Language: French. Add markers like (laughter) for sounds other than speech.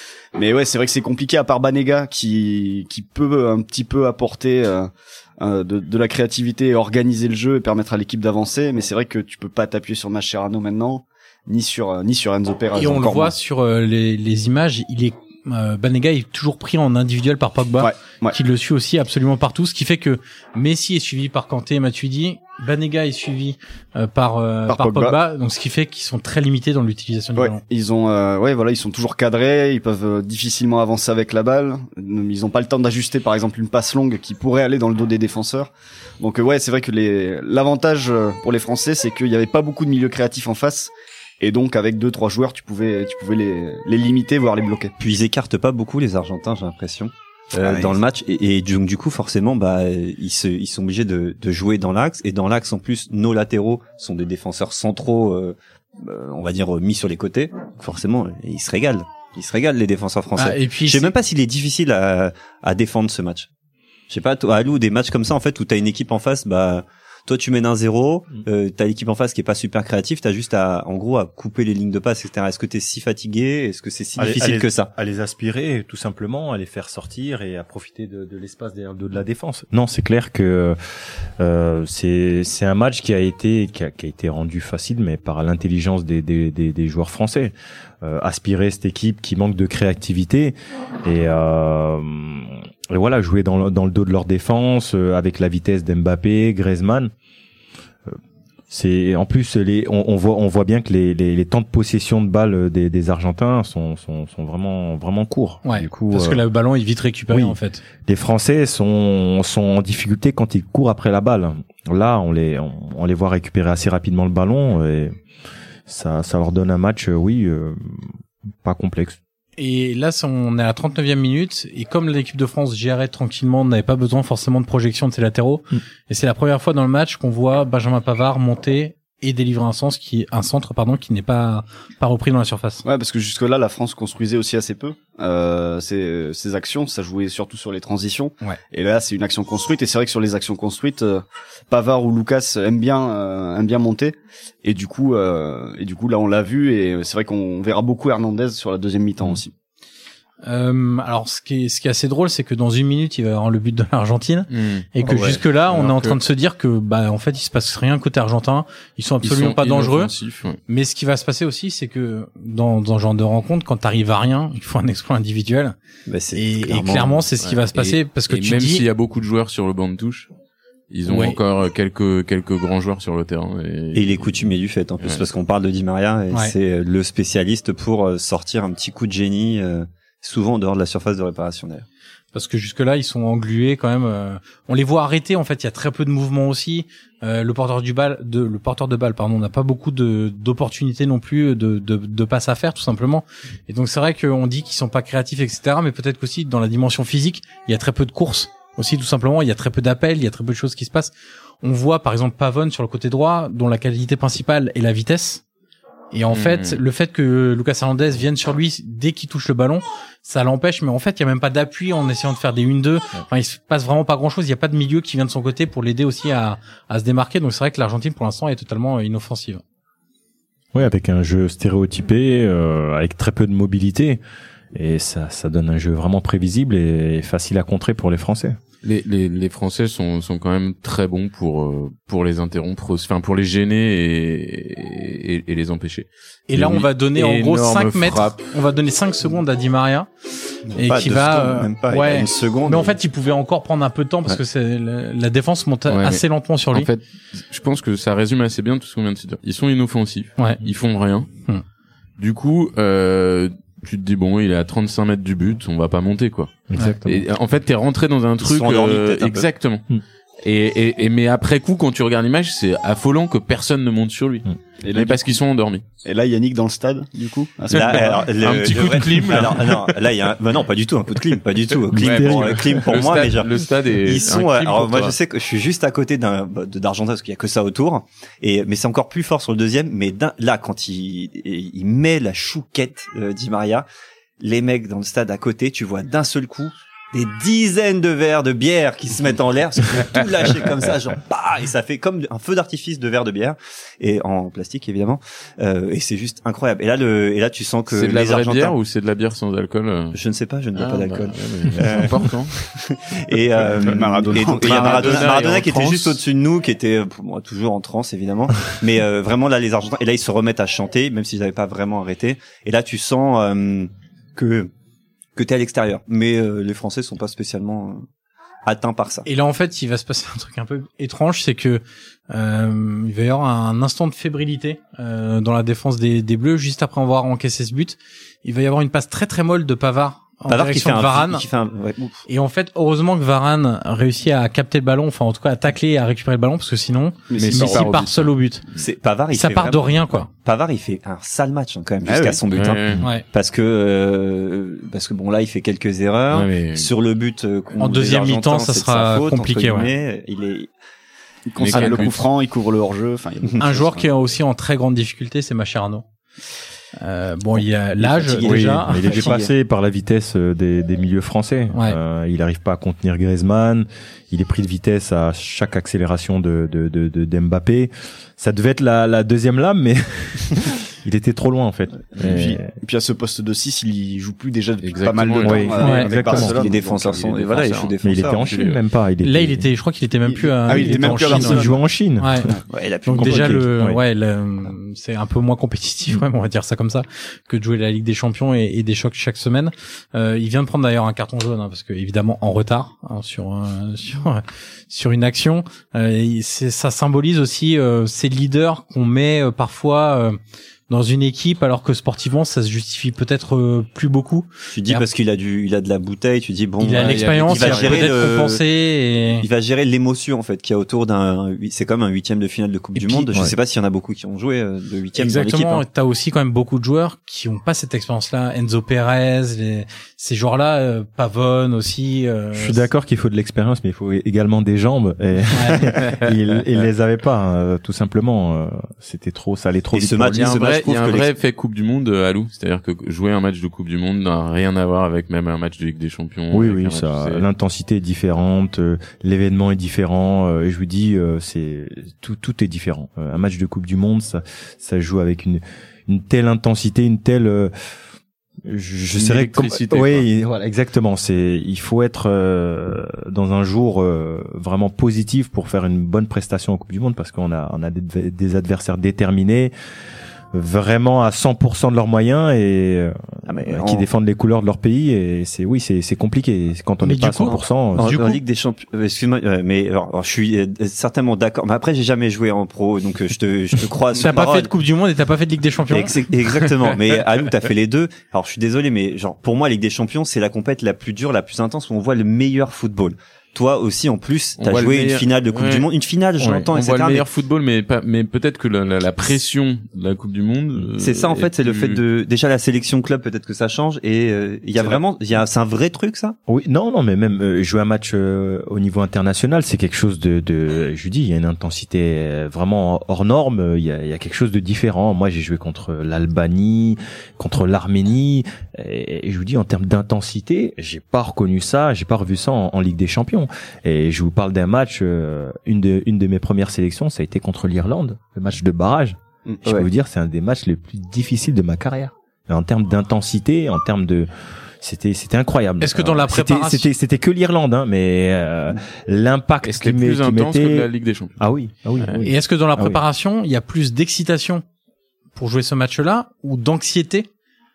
Mais ouais, c'est vrai que c'est compliqué à part Banega qui qui peut un petit peu apporter euh, euh, de, de la créativité, et organiser le jeu et permettre à l'équipe d'avancer. Mais c'est vrai que tu peux pas t'appuyer sur Mascherano maintenant, ni sur euh, ni sur Enzo Perez. Et on le encore voit moins. sur euh, les, les images, il est euh, Banega est toujours pris en individuel par Pogba, Ouais, ouais. qui le suit aussi absolument partout, ce qui fait que Messi est suivi par Kanté et Matuidi, Banega est suivi euh, par, euh, Par par Pogba. Pogba. donc ce qui fait qu'ils sont très limités dans l'utilisation du Ouais, ballon. ils ont, euh, ouais, voilà, ils sont toujours cadrés, ils peuvent euh, difficilement avancer avec la balle. Ils ont pas le temps d'ajuster, par exemple, une passe longue qui pourrait aller dans le dos des défenseurs. Donc euh, ouais, c'est vrai que les l'avantage euh, pour les Français, c'est qu'il n'y avait pas beaucoup de milieux créatifs en face, et donc avec deux trois joueurs, tu pouvais, tu pouvais les les limiter, voire les bloquer. Puis ils écartent pas beaucoup les Argentins, j'ai l'impression. Ah euh, oui. dans le match et, et donc du coup forcément bah euh, ils se ils sont obligés de, de jouer dans l'axe et dans l'axe en plus nos latéraux sont des défenseurs centraux euh, euh, on va dire euh, mis sur les côtés Donc, forcément ils se régalent ils se régalent les défenseurs français Ah, et puis je sais c'est- même pas s'il est difficile à, à défendre ce match je sais pas toi Alou des matchs comme ça en fait où t'as une équipe en face bah toi tu mènes un zéro Mm. euh, t'as l'équipe en face qui est pas super créative t'as juste à en gros à couper les lignes de passe etc est-ce que t'es si fatigué est-ce que c'est si Allez, difficile allez. que ça À les aspirer, tout simplement, à les faire sortir et à profiter de, de l'espace derrière le dos de la défense. Non, c'est clair que euh, c'est c'est un match qui a été qui a, qui a été rendu facile, mais par l'intelligence des, des, des, des joueurs français. Euh, aspirer cette équipe qui manque de créativité et, euh, et voilà jouer dans le, dans le dos de leur défense euh, avec la vitesse d'Mbappé, Griezmann. Euh, C'est en plus les on, on voit on voit bien que les, les, les temps de possession de balles des, des Argentins sont, sont sont vraiment vraiment courts. Ouais, du coup, parce euh, que le ballon est vite récupéré oui. en fait. les Français sont sont en difficulté quand ils courent après la balle. Là, on les on, on les voit récupérer assez rapidement le ballon et ça ça leur donne un match euh, oui euh, pas complexe. Et là, c'est- on est à la 39e minute. Et comme l'équipe de France gérait tranquillement, n'avait pas besoin forcément de projection de ses latéraux. Mm. Et c'est la première fois dans le match qu'on voit Benjamin Pavard monter et délivrer un sens qui, un centre, pardon, qui n'est pas, pas repris dans la surface. Ouais, parce que jusque-là, la France construisait aussi assez peu euh, ses, ses actions. Ça jouait surtout sur les transitions. Ouais. Et là, c'est une action construite. Et c'est vrai que sur les actions construites, euh, Pavard ou Lucas aiment bien, euh, aiment bien monter. Et du coup, euh, et du coup, là, on l'a vu. Et c'est vrai qu'on verra beaucoup Hernandez sur la deuxième Mmh. mi-temps aussi. Euh, alors, ce qui est, ce qui est assez drôle, c'est que dans une minute, il va y avoir le but de l'Argentine. Hmm. Et que jusque là, on est Oh Alors en que- train de se dire que, bah, en fait, il se passe rien côté argentin. Ils sont Ils absolument sont pas dangereux. inoffensifs, ouais. Mais ce qui va se passer aussi, c'est que dans, dans ce genre de rencontre, quand t'arrives à rien, il faut un exploit individuel. Bah, c'est Et et clairement, clairement- c'est ce qui ouais. va se passer parce que Et tu même s'il dis. y a beaucoup de joueurs sur le banc de touche, ils ont Ouais. encore quelques quelques grands joueurs sur le terrain. Et il est coutumier du fait en plus Ouais. parce qu'on parle de Di Maria et Ouais. c'est euh, le spécialiste pour euh, sortir un petit coup de génie euh, souvent en dehors de la surface de réparation d'ailleurs. Parce que jusque là, ils sont englués quand même. euh, on les voit arrêter. En fait, il y a très peu de mouvement aussi. Euh, le porteur du balle, de, le porteur de balle, pardon, n'a pas beaucoup de d'opportunités non plus, de, de de passes à faire tout simplement. Et donc c'est vrai qu'on dit qu'ils sont pas créatifs, etc. Mais peut-être qu'aussi dans la dimension physique, il y a très peu de courses aussi tout simplement. Il y a très peu d'appels, il y a très peu de choses qui se passent. On voit par exemple Pavone sur le côté droit, dont la qualité principale est la vitesse. Et en Mhm. fait, le fait que Lucas Hernandez vienne sur lui dès qu'il touche le ballon, ça l'empêche. Mais en fait, il y a même pas d'appui en essayant de faire des 1-2. Enfin, il se passe vraiment pas grand-chose. Il n'y a pas de milieu qui vient de son côté pour l'aider aussi à, à se démarquer. Donc c'est vrai que l'Argentine, pour l'instant, est totalement euh, inoffensive. Oui, avec un jeu stéréotypé, euh, avec très peu de mobilité. Et ça, ça donne un jeu vraiment prévisible et facile à contrer pour les Français. Les, les, les Français sont, sont quand même très bons pour euh, pour les interrompre, enfin pour les gêner et, et, et les empêcher. Et là, Une on va donner en gros énorme 5 mètres. frappe. On va donner 5 secondes à Di Maria. Et pas qui deux va, secondes, euh, même pas, il ouais. a une seconde. Mais en fait, il pouvait encore prendre un peu de temps parce Ouais. que c'est la, la défense monte Ouais, assez lentement sur En lui. fait, je pense que ça résume assez bien tout ce qu'on vient de se dire. Ils sont inoffensifs, ouais. ils font rien. Hmm. Du coup, euh, tu te dis bon, il est à 35 mètres du but, on va pas monter quoi. Exactement. Et, en fait, t'es rentré dans un se truc sont endormis euh, peut-être un peu. exactement. Hmm. Et, et, et mais après coup, quand tu regardes l'image, c'est affolant que personne ne monte sur lui. Et là, Mais parce qu'ils sont endormis. et là, Yannick dans le stade, du coup. à ce Là, moment-là. alors, le- Un petit le coup de vrai- clim, là. Alors, non, là il y a un- bah non pas du tout un coup de clim, pas du tout. Clim Ouais, pour, bon, euh, clim pour le moi stade, mais genre, le stade est Ils sont. un euh, crime alors pour moi, toi. je sais que je suis juste à côté d'un bah, de- d'Argentin parce qu'il y a que ça autour. Et mais c'est encore plus fort sur le deuxième. Mais d'un- là, quand il il met la chouquette euh, Di Maria, les mecs dans le stade à côté, tu vois d'un seul coup des dizaines de verres de bière qui se mettent en l'air, parce qu'ils ont tout lâché comme ça, genre bah, et ça fait comme un feu d'artifice de verres de bière et en plastique évidemment. Euh, et c'est juste incroyable. Et là le et là tu sens que c'est de la les vraie Argentins. bière ou c'est de la bière sans alcool euh je ne sais pas, je ne bois Ah, pas bah, d'alcool. Euh, ouais, mais c'est (laughs) important. Et, euh, Maradona. et donc, il y Maradona a Maradona, est Maradona en qui était transe. juste au-dessus de nous, qui était euh, pour moi toujours en transe évidemment. Mais euh, vraiment là, les Argentins et là ils se remettent à chanter, même s'ils n'avaient pas vraiment arrêté. Et là, tu sens euh, que que t'es à l'extérieur. Mais euh, les Français sont pas spécialement euh, atteints par ça. Et là, en fait, il va se passer un truc un peu étrange, c'est que euh, il va y avoir un instant de fébrilité euh, dans la défense des, des Bleus juste après avoir encaissé ce but. Il va y avoir une passe très très molle de Pavard en Pavard qui direction fait de un, Varane. qui fait un ouais, ouf. Et en fait, heureusement que Varane réussit à capter le ballon, enfin en tout cas à tacler et à récupérer le ballon, parce que sinon, Mais Mais c'est- ça Messi part au part but. seul au but. C'est Pavard, Ah, il ça fait part de vraiment- rien, quoi. Pavard, il fait un sale match hein, quand même Ah jusqu'à oui. son but. hein. Ouais, Ouais. Parce que euh, parce que bon là, il fait quelques erreurs. ouais, mais- Sur le but euh, contre En deuxième les Argentins, mi-temps, ça c'est de sera sa faute, compliqué, entre guillemets. Il est il conserve Mais le coup quelques- franc, il couvre le hors-jeu. Enfin, il y a beaucoup de Un choses, hein. joueur ouais. qui est aussi en très grande difficulté, c'est Macherano. Euh, bon, il a l'âge fatigué. Oui, déjà. (laughs) mais il est Fatigué. dépassé par la vitesse euh, des, des milieux français. Ouais. Euh, il n'arrive pas à contenir Griezmann. Il est pris de vitesse à chaque accélération de, de, de, de- d'Mbappé. Ça devait être la, la deuxième lame, mais (laughs) il était trop loin en fait. Et puis, Et- et puis à ce poste de 6, il joue plus déjà depuis Exactement. pas mal de temps. Oui. euh, Ouais, avec exactement. Barcelone. les défenseurs Donc, euh, sont il est et voilà, il joue défenseur. défenseur. mais il était en Chine même pas. Il était, Là, il était, je crois qu'il était même plus à. Ah oui, il était même en plus à Chine, Il Barcelone. jouait en Chine. Ouais. Ouais, il a plus Donc le déjà compliqué, le, ouais. ouais, le- c'est un peu moins compétitif, ouais, on va dire ça comme ça, que de jouer la Ligue des Champions et, et des chocs chaque semaine. Euh, il vient de prendre d'ailleurs un carton jaune hein, parce que évidemment en retard hein, sur euh, (laughs) sur euh, sur une action. Euh, il- c'est- ça symbolise aussi euh, ces leaders qu'on met euh, parfois. euh, dans une équipe, alors que sportivement, ça se justifie peut-être euh, plus beaucoup. Tu dis Et parce qu'il a du, il a de la bouteille. Tu dis bon, il ouais, a l'expérience, il, il va va gérer peut-être le- compenser et... il va gérer l'émotion en fait qu'il y a autour d'un. huit- C'est comme un huitième de finale de Coupe Et du puis- Monde. Je ouais. sais pas s'il y en a beaucoup qui ont joué euh, de huitième dans l'équipe. Exactement. hein. et T'as aussi quand même beaucoup de joueurs qui ont pas cette expérience-là. Enzo Perez, les- ces joueurs-là, euh, Pavone aussi. euh, Je suis d'accord qu'il faut de l'expérience, mais il faut également des jambes. Et Ouais. (laughs) il, il les avait pas, hein, tout simplement. euh, C'était trop, ça allait trop Et vite. ce pour match- lui. Il y a un ce match vrai, il y a prouve un que vrai effet Coupe du Monde euh, à Lou. C'est-à-dire que jouer un match de Coupe du Monde n'a rien à voir avec même un match de Ligue des Champions. Oui, avec un oui, match, ça. c'est- L'intensité est différente, euh, l'événement est différent. euh, et je vous dis, euh, c'est tout, tout est différent. Euh, un match de Coupe du Monde, ça, ça joue avec une, une telle intensité, une telle. euh, je je Une serais comme- électricité, oui, voilà, exactement. C'est, il faut être euh, dans un jour euh, vraiment positif pour faire une bonne prestation en Coupe du Monde, parce qu'on a, on a des, des adversaires déterminés, vraiment à 100% de leurs moyens et euh, Ah, mais euh, en- qui défendent les couleurs de leur pays et c'est oui c'est c'est compliqué quand on Mais n'est pas à du coup- 100% En, euh, Du en coup- Ligue des Champions, euh, excuse-moi, euh, mais alors, alors, je suis euh, certainement d'accord. Mais après, j'ai jamais joué en pro, donc euh, je te, je te crois sur T'as pas parole. fait de Coupe du Monde et t'as pas fait de Ligue des Champions. Ex- Exactement. Mais Alou, t'as fait les deux. Alors, je suis désolé, mais genre, pour moi, Ligue des Champions, c'est la compète la plus dure, la plus intense où on voit le meilleur football. Toi aussi, en plus, On t'as voit le joué une meilleur- finale de Coupe Ouais. du Monde, une finale, j'entends, on etc. voit le mais meilleur football, mais pas, mais peut-être que la, la- la pression de la Coupe du Monde. euh, C'est ça, en est fait, c'est le plus- fait de, déjà, la sélection club, peut-être que ça change. Et euh, il y a C'est vraiment, il y a, c'est un vrai truc, ça? Oui, non, non, mais même euh, jouer un match euh, au niveau international, c'est quelque chose de, de, je vous dis, il y a une intensité euh, vraiment hors norme. euh, Il y a, il y a quelque chose de différent. Moi, j'ai joué contre l'Albanie, contre l'Arménie, et, et je vous dis, en termes d'intensité, j'ai pas reconnu ça, j'ai pas revu ça en, en Ligue des Champions. Et je vous parle d'un match, euh, une de, une de mes premières sélections, ça a été contre l'Irlande, le match de barrage. Je peux vous dire, c'est un des matchs les plus difficiles de ma carrière. En termes d'intensité, en termes de, c'était c'était incroyable. Est-ce que dans la Alors, c'était- préparation- c'était c'était que l'Irlande, hein, mais euh, Et l'impact C'était qu'il met- plus qu'il intense mettait- que de la Ligue des Champions. Ah oui, ah oui. Ouais. oui. Et est-ce que dans la Ah oui. préparation, il y a plus d'excitation pour jouer ce match-là ou d'anxiété